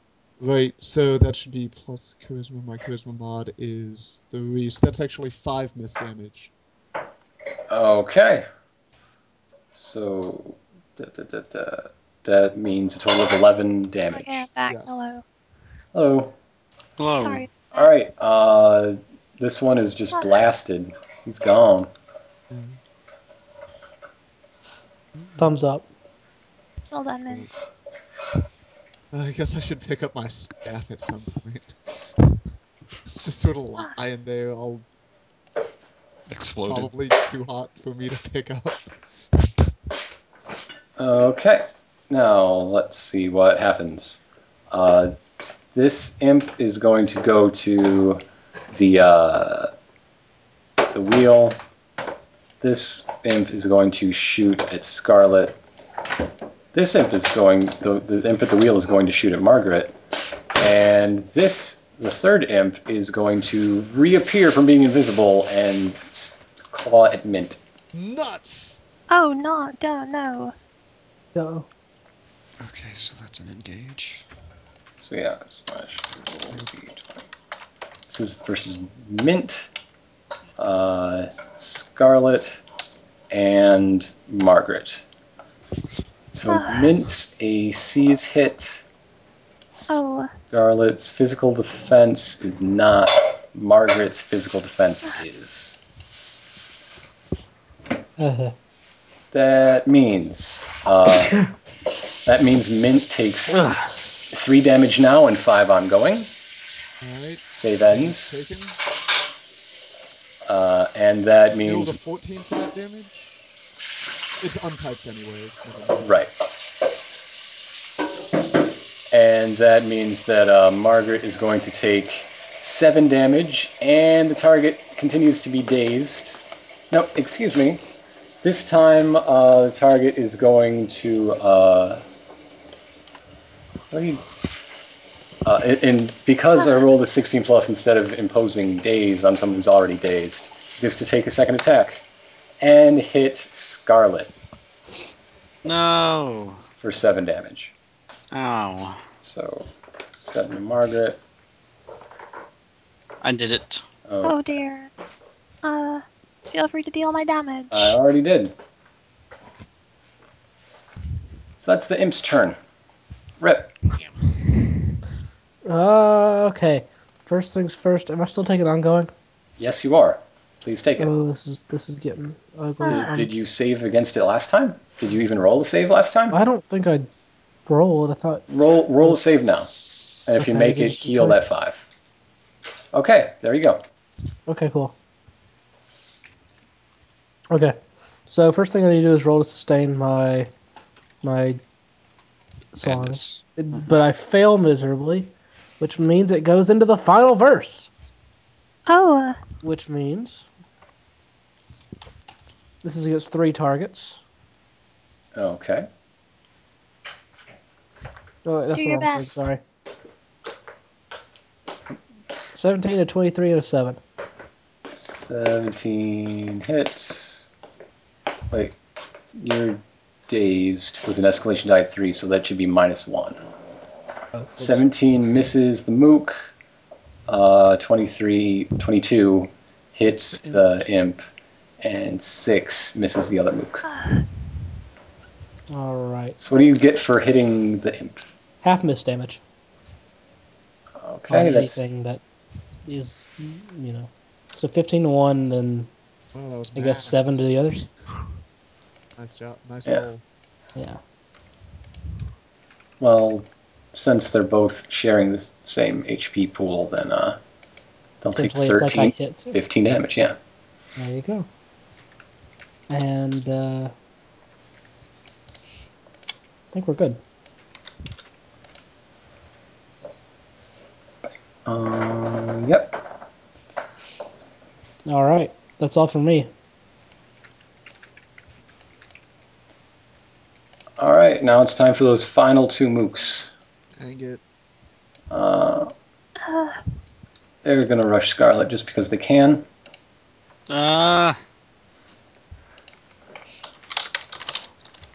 Right, so that should be plus charisma. My charisma mod is three, so that's actually five miss damage. Okay. So da, da, da, da. that means a total of eleven damage. Okay, I'm back. Yes. Hello. Hello. Hello. Sorry. All right. Uh, this one is just blasted. He's gone. thumbs up. Well done, then. I guess I should pick up my staff at some point. It's just sort of lying there, all Exploded. probably too hot for me to pick up. Okay. Now let's see what happens. Uh, this imp is going to go to the uh, the wheel. This imp is going to shoot at Scarlet. This imp is going. The, the imp at the wheel is going to shoot at Margaret, and this the third imp is going to reappear from being invisible and s- claw at Mint. Nuts! Oh, no, no, no. No. Okay, so that's an engage. So yeah, slash. This is versus Mint, uh, Scarlet, and Margaret. So Mint's AC is hit. Oh, Scarlet's physical defense is not. Margaret's physical defense is. Uh-huh. That means. Uh, that means Mint takes three damage now and five ongoing. Alright. Save Damage ends. taken. Uh, and that Rolled a means. 14 for that damage. It's untyped anyway. Right. And that means that uh, Margaret is going to take seven damage, and the target continues to be dazed. No, excuse me. This time, uh, the target is going to. Uh, what do you- uh, and- and because I rolled a 16 plus instead of imposing daze on someone who's already dazed, it is to take a second attack and hit Scarlet No. for seven damage. Ow. So, seven to Margaret. I did it. Oh, oh dear. Uh, feel free to deal my damage. I already did. So that's the imp's turn. Rip. Uh, okay. First things first. Am I still taking ongoing? Yes, you are. Please take it. Oh, this is this is getting ugly. Did, Um, did you save against it last time? Did you even roll a save last time? I don't think I rolled. I thought Roll roll a save now. And if you Okay, make is it it, just a heal twenty? that five. Okay, there you go. Okay, cool. Okay, so first thing I need to do is roll to sustain my my song, Madness. It- but I fail miserably, which means it goes into the final verse, oh, which means this is against three targets. Okay. Oh, that's Do the your wrong thing, best. Sorry. Seventeen to twenty-three and a seven. 17 hits. Wait, you're dazed with an escalation die of 3, so that should be minus 1. Oh, 17 misses the mook. Uh, 23, 22 hits the imp. And 6 misses the other mook. All right, So what do you get for hitting the imp? half miss damage Okay, on that's anything that is, you know, so fifteen to one, then Wow, that was I guess seven to the others. Nice job. Nice Yeah. roll. Yeah. well, since they're both sharing the s- same HP pool, then uh, they'll take Essentially, it's like 13, I hit. Too. 15 damage. Yeah, There you go. And uh, I think we're good. um, yep. All right, that's all from me. All right, now it's time for those final two mooks. Dang it. Uh, they're gonna rush Scarlet just because they can. Ah.